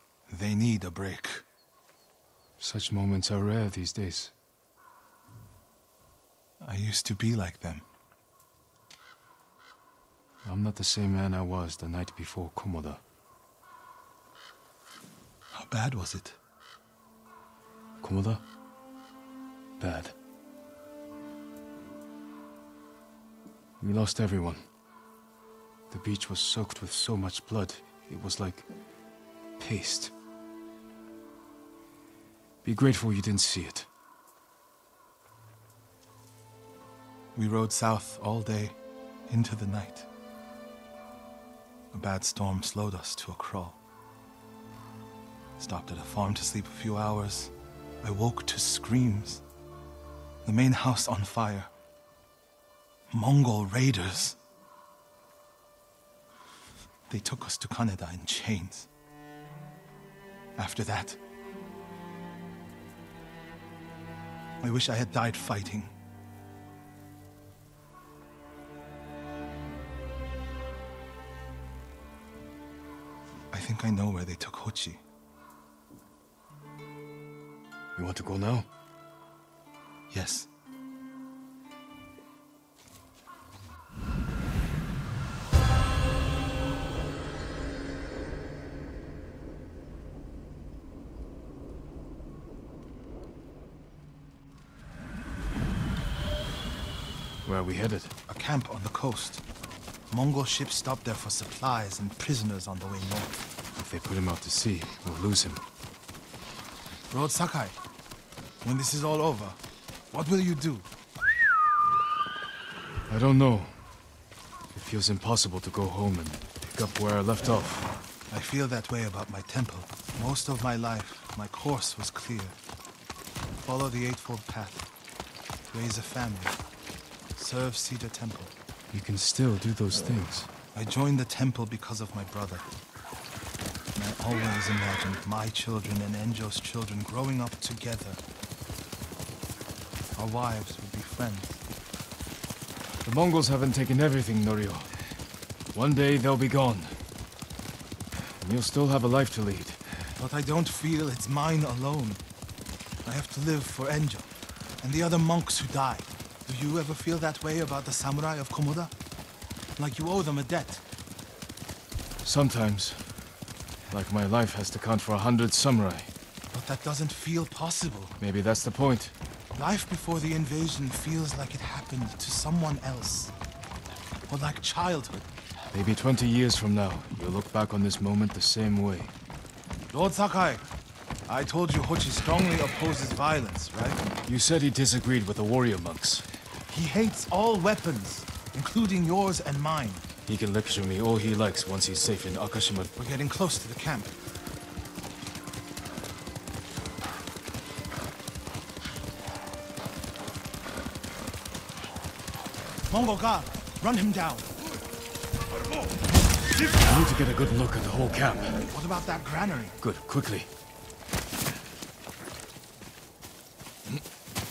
They need a break. such moments are rare these days. I used to be like them. I'm not the same man I was the night before Komoda. How bad was it? Komoda? Bad. We lost everyone. The beach was soaked with so much blood, it was like paste. Be grateful you didn't see it. We rode south all day into the night. A bad storm slowed us to a crawl. Stopped at a farm to sleep a few hours. I woke to screams. The main house on fire. Mongol raiders. They took us to Kaneda in chains. After that, I wish I had died fighting. I think I know where they took Hochi. You want to go now? Yes. Where are we headed? A camp on the coast. Mongol ships stopped there for supplies and prisoners on the way north. If they put him out to sea, we'll lose him. Lord Sakai, when this is all over, what will you do? I don't know. It feels impossible to go home and pick up where I left off. I feel that way about my temple. Most of my life, my course was clear. Follow the Eightfold Path. Raise a family. Serve Cedar Temple. You can still do those things. I joined the temple because of my brother. And I always imagined my children and Enjo's children growing up together. Our wives would be friends. The Mongols haven't taken everything, Norio. One day they'll be gone. And you'll still have a life to lead. But I don't feel it's mine alone. I have to live for Enjo and the other monks who died. Do you ever feel that way about the samurai of Komoda? Like you owe them a debt? Sometimes, like my life has to count for a hundred samurai. But that doesn't feel possible. Maybe that's the point. Life before the invasion feels like it happened to someone else. Or like childhood. Maybe 20 years from now, you'll look back on this moment the same way. Lord Sakai, I told you Hochi strongly opposes violence, right? You said he disagreed with the warrior monks. He hates all weapons, including yours and mine. He can lecture me all he likes once he's safe in Akashima. We're getting close to the camp. Mongol guard, run him down. I need to get a good look at the whole camp. What about that granary? Good, quickly.